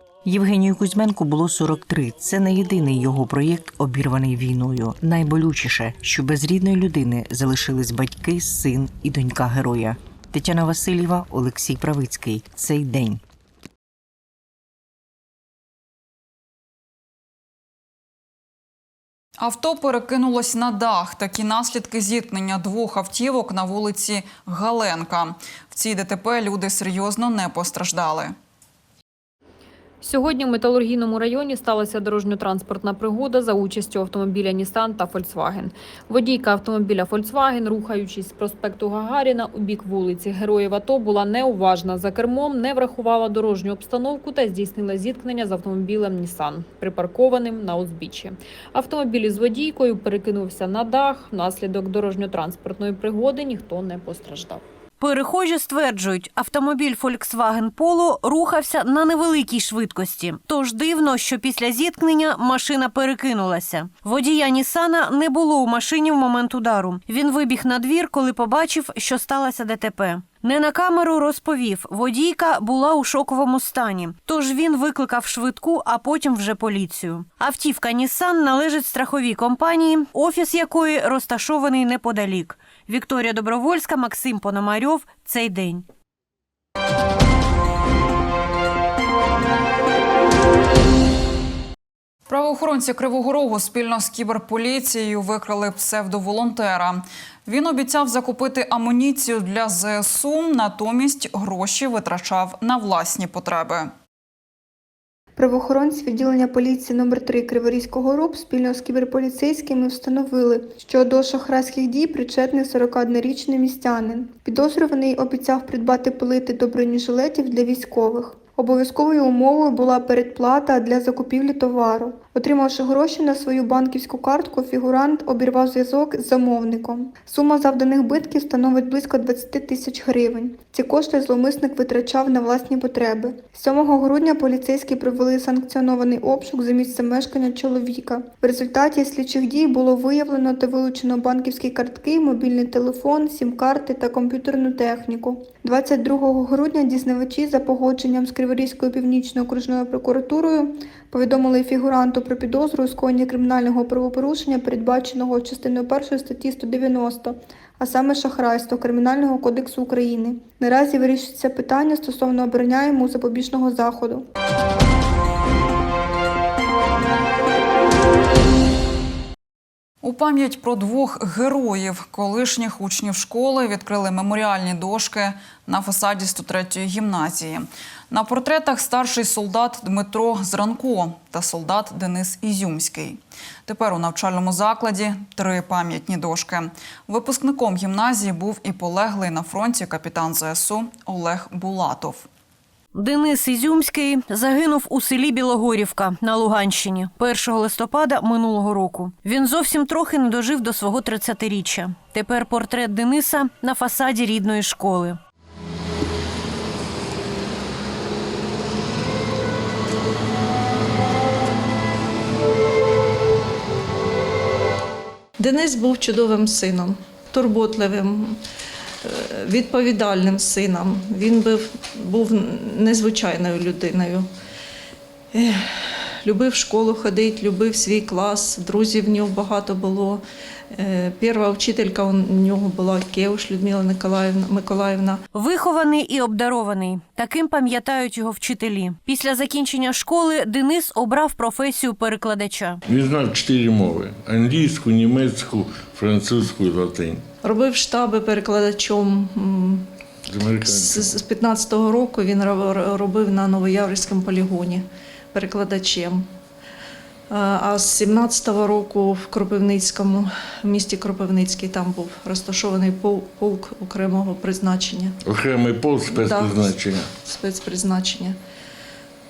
Євгенію Кузьменку було 43. Це не єдиний його проєкт, обірваний війною. Найболючіше, що без рідної людини залишились батьки, син і донька героя. Тетяна Васильєва, Олексій Правицький. Цей день. Авто перекинулось на дах. Такі наслідки зіткнення двох автівок на вулиці Галенка. В цій ДТП люди серйозно не постраждали. Сьогодні в металургійному районі сталася дорожньо-транспортна пригода за участю автомобіля Nissan та Volkswagen. Водійка автомобіля Volkswagen, рухаючись з проспекту Гагаріна у бік вулиці Героїв АТО, була неуважна за кермом, не врахувала дорожню обстановку та здійснила зіткнення з автомобілем Nissan, припаркованим на узбіччі. Автомобіль із водійкою перекинувся на дах. Внаслідок дорожньо-транспортної пригоди ніхто не постраждав. Перехожі стверджують, автомобіль Volkswagen Polo рухався на невеликій швидкості. Тож дивно, що після зіткнення машина перекинулася. Водія Нісана не було у машині в момент удару. Він вибіг на двір, коли побачив, що сталося ДТП. Не на камеру розповів, водійка була у шоковому стані. Тож він викликав швидку, а потім вже поліцію. Автівка Нісан належить страховій компанії, офіс якої розташований неподалік. Вікторія Добровольська, Максим Пономарьов. Цей день. Правоохоронці Кривого Рогу спільно з кіберполіцією викрали псевдоволонтера. Він обіцяв закупити амуніцію для ЗСУ, натомість гроші витрачав на власні потреби. Правоохоронці відділення поліції номер 3 Криворізького РУП спільно з кіберполіцейськими встановили, що до шахрайських дій причетний 41-річний містянин. Підозрюваний обіцяв придбати пилити до бронежилетів для військових. Обов'язковою умовою була передплата для закупівлі товару. Отримавши гроші на свою банківську картку, фігурант обірвав зв'язок з замовником. Сума завданих битків становить близько 20 тисяч гривень. Ці кошти зловмисник витрачав на власні потреби. 7 грудня поліцейські провели санкціонований обшук за місцем мешкання чоловіка. В результаті слідчих дій було виявлено та вилучено банківські картки, мобільний телефон, сім-карти та комп'ютерну техніку. 22 грудня дізнавачі за погодженням з Криворізькою північною окружною прокуратурою повідомили фігуранту про підозру у скоєнні кримінального правопорушення, передбаченого частиною 1 статті 190, а саме шахрайство Кримінального кодексу України. Наразі вирішується питання стосовно йому запобіжного заходу. У пам'ять про двох героїв, колишніх учнів школи, відкрили меморіальні дошки на фасаді 103-ї гімназії. На портретах старший солдат Дмитро Зранко та солдат Денис Ізюмський. Тепер у навчальному закладі три пам'ятні дошки. Випускником гімназії був і полеглий на фронті капітан ЗСУ Олег Булатов. Денис Ізюмський загинув у селі Білогорівка на Луганщині 1 листопада минулого року. Він зовсім трохи не дожив до свого 30-річчя. Тепер портрет Дениса на фасаді рідної школи. Денис був чудовим сином, турботливим, відповідальним сином. Він був, був незвичайною людиною. Любив школу ходити, любив свій клас, друзів в нього багато було. Е, Перша вчителька у нього була Кевш Людмила Николаївна, Миколаївна. Вихований і обдарований. Таким пам'ятають його вчителі. Після закінчення школи Денис обрав професію перекладача. Він знав чотири мови: англійську, німецьку, французьку і латинь. Робив штаби перекладачом. З З з 15-го року він ро- робив на Новояврівському полігоні перекладачем. А з 17-го року в Кропивницькому, в місті Кропивницький, там був розташований пол- полк окремого призначення, Окремий пол спецпризначення. спецпризначення.